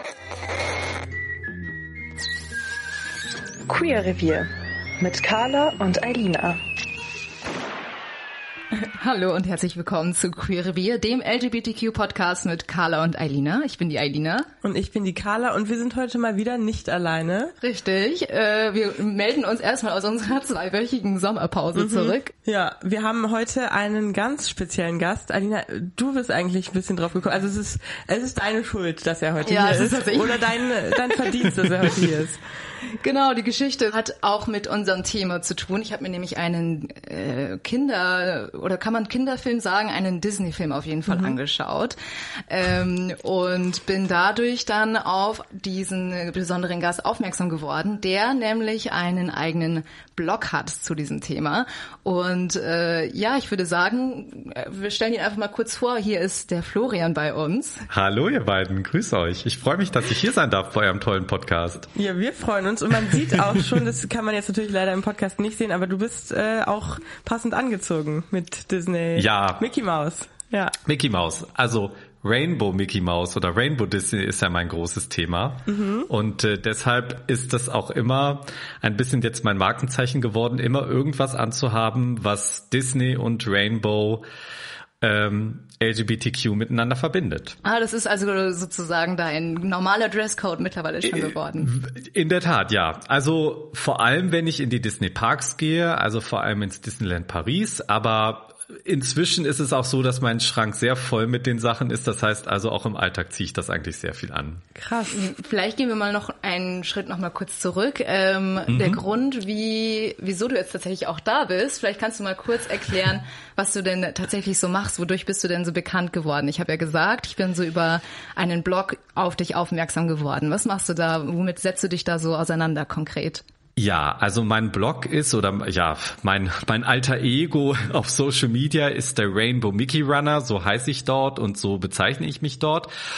Queer Revier mit Carla und Eilina. Hallo und herzlich willkommen zu Queer Revier, dem LGBTQ-Podcast mit Carla und Eilina. Ich bin die Eilina. Und ich bin die Carla und wir sind heute mal wieder nicht alleine. Richtig. Äh, wir melden uns erstmal aus unserer zweiwöchigen Sommerpause mhm. zurück. Ja, wir haben heute einen ganz speziellen Gast. Eilina, du bist eigentlich ein bisschen drauf gekommen. Also es ist, es ist deine Schuld, dass er heute ja, hier ist. ist Oder dein, dein Verdienst, dass er heute hier ist. Genau, die Geschichte hat auch mit unserem Thema zu tun. Ich habe mir nämlich einen äh, Kinder oder kann man Kinderfilm sagen, einen Disney-Film auf jeden Fall mhm. angeschaut ähm, und bin dadurch dann auf diesen besonderen Gast aufmerksam geworden, der nämlich einen eigenen Blog hat zu diesem Thema. Und äh, ja, ich würde sagen, äh, wir stellen ihn einfach mal kurz vor. Hier ist der Florian bei uns. Hallo ihr beiden, grüß euch. Ich freue mich, dass ich hier sein darf bei eurem tollen Podcast. Ja, wir freuen uns und man sieht auch schon, das kann man jetzt natürlich leider im Podcast nicht sehen, aber du bist äh, auch passend angezogen mit Disney. Ja. Mickey Mouse. Ja. Mickey Mouse. Also Rainbow Mickey Mouse oder Rainbow Disney ist ja mein großes Thema. Mhm. Und äh, deshalb ist das auch immer ein bisschen jetzt mein Markenzeichen geworden, immer irgendwas anzuhaben, was Disney und Rainbow ähm, LGBTQ miteinander verbindet. Ah, das ist also sozusagen dein normaler Dresscode mittlerweile schon geworden. In der Tat, ja. Also vor allem, wenn ich in die Disney Parks gehe, also vor allem ins Disneyland Paris, aber Inzwischen ist es auch so, dass mein Schrank sehr voll mit den Sachen ist. Das heißt also auch im Alltag ziehe ich das eigentlich sehr viel an. Krass. Vielleicht gehen wir mal noch einen Schritt noch mal kurz zurück. Ähm, mhm. Der Grund, wie, wieso du jetzt tatsächlich auch da bist. Vielleicht kannst du mal kurz erklären, was du denn tatsächlich so machst. Wodurch bist du denn so bekannt geworden? Ich habe ja gesagt, ich bin so über einen Blog auf dich aufmerksam geworden. Was machst du da? Womit setzt du dich da so auseinander konkret? Ja, also mein Blog ist oder ja, mein mein alter Ego auf Social Media ist der Rainbow Mickey Runner, so heiße ich dort und so bezeichne ich mich dort.